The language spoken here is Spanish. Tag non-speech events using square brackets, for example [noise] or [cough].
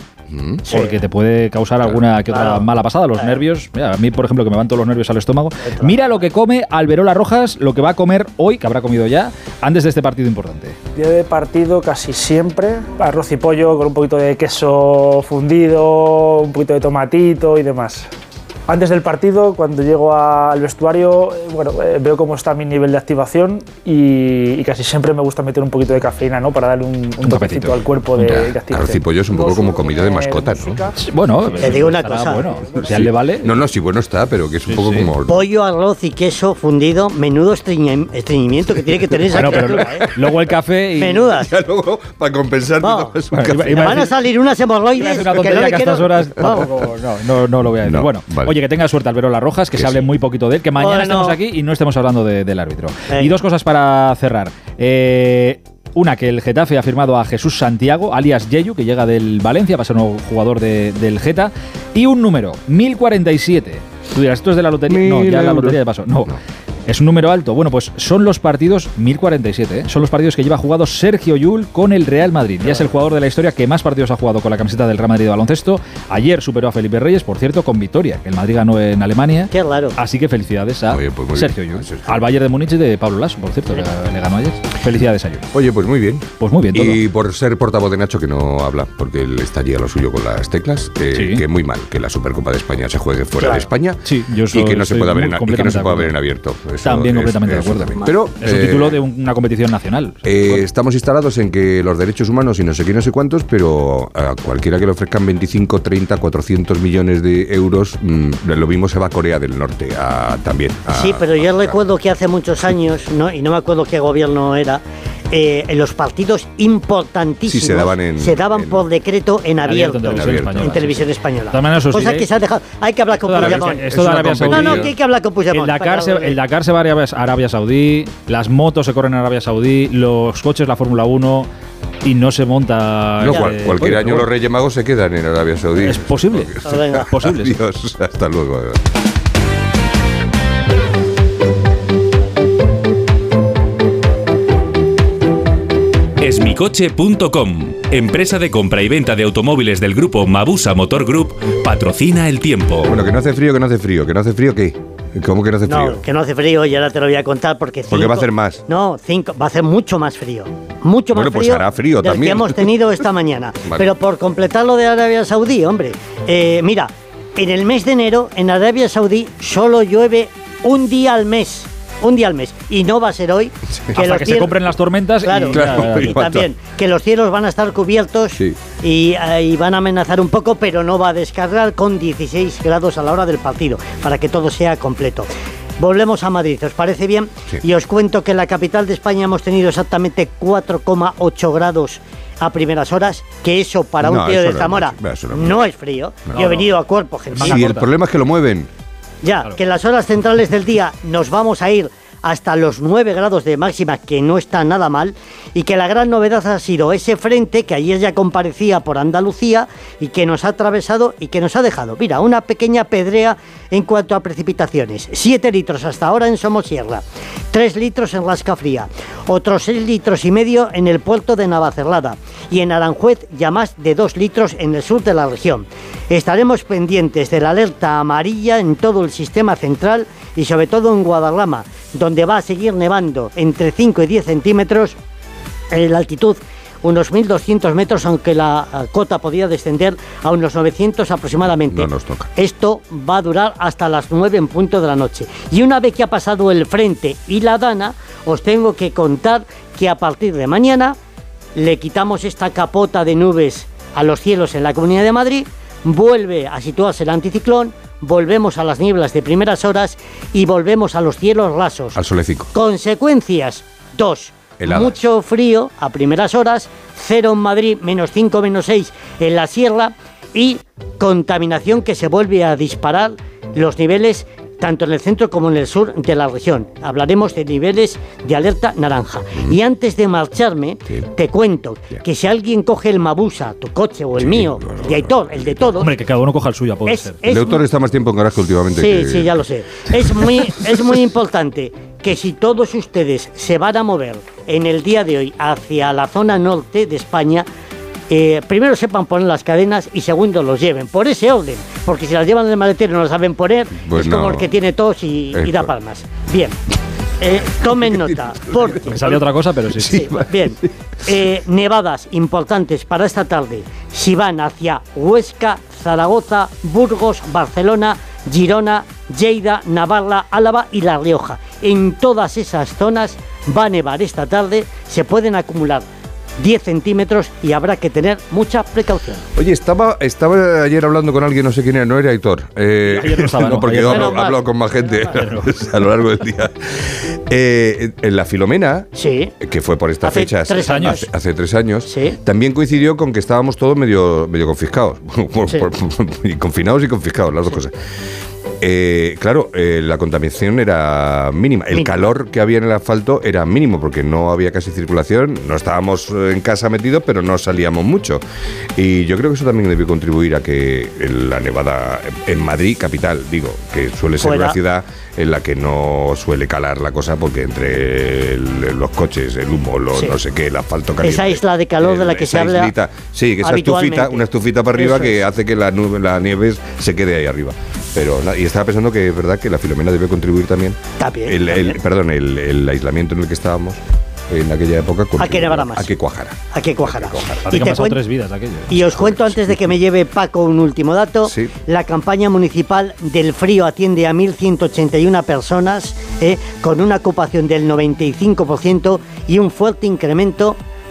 Mm. Porque te puede causar alguna que otra mala pasada, los nervios. Mira, a mí, por ejemplo, que me van todos los nervios al estómago. Mira lo que come Alberola Rojas, lo que va a comer hoy, que habrá comido ya, antes de este partido importante. Día de partido casi siempre, arroz y pollo con un poquito de queso fundido, un poquito de tomatito y demás. Antes del partido, cuando llego al vestuario, eh, bueno, eh, veo cómo está mi nivel de activación y, y casi siempre me gusta meter un poquito de cafeína, ¿no? Para darle un, un toquecito cafecito. al cuerpo de, de activación. Arroz y pollo es un poco como comida de mascota, ¿no? Bueno, Te digo una cosa. Bueno, si Sí. le vale. No, no, sí, bueno está, pero que es un poco como. Pollo, arroz y queso fundido, menudo estreñi- estreñimiento que tiene que tener esa Bueno, pero ¿eh? luego el café y. Menudas. [laughs] Ya luego, para compensar, No. te tomas un Bueno, café. iba- van a salir unas hemorroides una que no que a quiero. estas horas tampoco- no, [laughs] no, no lo voy a decir. No, bueno, vale. oye, que tenga suerte Alberola Rojas, que Que se hable sí. muy poquito de él, que mañana Bueno. estemos aquí y no estemos hablando de- del árbitro. Eh. Y dos cosas para cerrar. Eh, una, que el Getafe ha firmado a Jesús Santiago, alias Yeyu, que llega del Valencia, va a ser nuevo jugador de- del Geta. Y un número, 1047. Tú dirás, ¿esto es de la lotería? no, ya la euros. lotería de paso. No. Es un número alto. Bueno, pues son los partidos 1047. ¿eh? Son los partidos que lleva jugado Sergio Yul con el Real Madrid. Ya es el jugador de la historia que más partidos ha jugado con la camiseta del Real Madrid de baloncesto. Ayer superó a Felipe Reyes, por cierto, con victoria, que el Madrid ganó en Alemania. Qué raro. Así que felicidades a Oye, pues muy Sergio. Yul. Al Bayern de Múnich de Pablo Lasso, por cierto, que le ganó ayer. Felicidades a Yul. Oye, pues muy bien. Pues muy bien todo. Y por ser portavoz de Nacho, que no habla, porque él está allí a lo suyo con las teclas, eh, Sí. que muy mal que la Supercopa de España se juegue fuera Claro. de España Sí, yo y soy- que no se soy pueda ver muy en, y que no se pueda ver en abierto. Eso También es- completamente de acuerdo. también. Pero es un eh, título de una competición nacional. eh, estamos instalados en que los derechos humanos y no sé qué, no sé cuántos, pero a cualquiera que le ofrezcan 25, 30, 400 millones de euros, mm, lo mismo se va a Corea del Norte a- también. a- Sí, pero yo a- recuerdo que hace muchos años, ¿no? y no me acuerdo qué gobierno era, eh, en los partidos importantísimos Sí, se daban en- se daban en- por decreto en abierto, en televisión abierto. española. en televisión española. Os Cosa diré- que se ha dejado. Hay que hablar con Puigdemont. esto de una Arabia Saudí. No, no, que hay que hablar con Puigdemont. El Dakar, se, el Dakar se va a Arabia, Arabia Saudí, las motos se corren en Arabia Saudí, los coches la Fórmula 1 y no se monta. No, eh, cual- cualquier oye, año los Reyes Magos se quedan en Arabia Saudí. Es posible. Venga. Posible. Adiós, hasta luego. Esmicoche.com, empresa de compra y venta de automóviles del grupo Mabusa Motor Group, patrocina el tiempo. Bueno, que no hace frío, que no hace frío, que no hace frío, ¿qué? ¿Cómo que no hace frío? No, que no hace frío y ahora te lo voy a contar porque Porque va a cinco- hacer más. No, cinco, va a hacer mucho más frío. mucho más Bueno, pues frío, hará frío del que también. hemos tenido [laughs] esta mañana. Vale. Pero por completar lo de Arabia Saudí, hombre, eh, mira, en el mes de enero en Arabia Saudí solo llueve un día al mes. Un día al mes. Y no va a ser hoy. Hasta los que se cielos- compren las tormentas y- Claro, [laughs] Claro, y y falta. también que los cielos van a estar cubiertos Sí. y, eh, y van a amenazar un poco, pero no va a descargar con 16 grados a la hora del partido, para que todo sea completo. Volvemos a Madrid, ¿os parece bien? Sí. Y os cuento que en la capital de España hemos tenido exactamente 4,8 grados a primeras horas, que eso para No, un tío de Zamora no no, es frío. No, Yo he venido a cuerpo, gente. Sí, el problema es que lo mueven. Ya, que en las horas centrales del día nos vamos a ir hasta los 9 grados de máxima, que no está nada mal, y que la gran novedad ha sido ese frente que ayer ya comparecía por Andalucía y que nos ha atravesado y que nos ha dejado, mira, una pequeña pedrea en cuanto a precipitaciones. 7 litros hasta ahora en Somosierra, 3 litros en Lasca Fría, otros 6 litros y medio en el puerto de Navacerrada y en Aranjuez ya más de 2 litros en el sur de la región. Estaremos pendientes de la alerta amarilla en todo el sistema central y sobre todo en Guadarrama, donde va a seguir nevando entre 5 y 10 centímetros en la altitud unos 1.200 metros, aunque la eh, cota podría descender a unos 900 aproximadamente. No nos toca. Esto va a durar hasta las 9 en punto de la noche. Y una vez que ha pasado el frente y la dana, os tengo que contar que a partir de mañana le quitamos esta capota de nubes a los cielos en la Comunidad de Madrid, vuelve a situarse el anticiclón, volvemos a las nieblas de primeras horas y volvemos a los cielos rasos. Al solecito. Consecuencias, dos. Heladas. Mucho frío a primeras horas, cero en Madrid, menos 5, menos 6 en la sierra y contaminación que se vuelve a disparar los niveles tanto en el centro como en el sur de la región. Hablaremos de niveles de alerta naranja. Y antes de marcharme, te cuento que si alguien coge el Mabusa, tu coche o el mío, de Aitor, el de todos, Hombre, que cada uno coja el suyo, puede Es- ser. es El autor está más tiempo en garaje últimamente. Sí, que- sí, ya lo sé. Es muy, [laughs] es muy importante que si todos ustedes se van a mover en el día de hoy hacia la zona norte de España, eh, primero sepan poner las cadenas y segundo los lleven. Por ese orden. Porque si las llevan en el maletero y no las saben poner, Pues es como no. el que tiene tos y, y da palmas. Bien. Eh, tomen nota. [laughs] Porque Me salió otra cosa, pero sí. Sí, bien. Eh, nevadas importantes para esta tarde. Si van hacia Huesca, Zaragoza, Burgos, Barcelona, Girona, Lleida, Navarra, Álava y La Rioja. En todas esas zonas va a nevar esta tarde. Se pueden acumular 10 centímetros y habrá que tener mucha precaución. Oye, estaba, estaba ayer hablando con alguien, no sé quién era, no era Aitor. Eh, Ayer no estaba, [laughs] no, porque ayer yo hablo, con más gente [laughs] a lo largo del día. Eh, en la Filomena, Sí. que fue por estas Hace fechas, tres años. Hace, hace tres años, Sí. también coincidió con que estábamos todos medio, medio confiscados. [laughs] Sí. y confinados y confiscados, las dos cosas. Eh, claro, eh, la contaminación era mínima. El calor que había en el asfalto era mínimo porque no había casi circulación. No estábamos en casa metidos, pero no salíamos mucho. Y yo creo que eso también debió contribuir a que la nevada en Madrid, capital, digo, que suele ser Fuera. una ciudad en la que no suele calar la cosa porque entre el- los coches, el humo, lo, Sí. no sé qué, el asfalto caliente. Esa isla de calor de la que se habla islita. Sí, que esa estufita, una estufita para arriba Eso que es. hace que la, nube, la nieve se quede ahí arriba. Pero y estaba pensando que es verdad que la Filomena debe contribuir también. También, El, perdón, el, el aislamiento en el que estábamos en aquella época. contribuyó nevara más. A que cuajara. A que que han pasado tres vidas aquello. Y os cuento antes de que me lleve Paco un último dato. Sí. La campaña municipal del frío atiende a 1.181 personas eh, con una ocupación del 95% y un fuerte incremento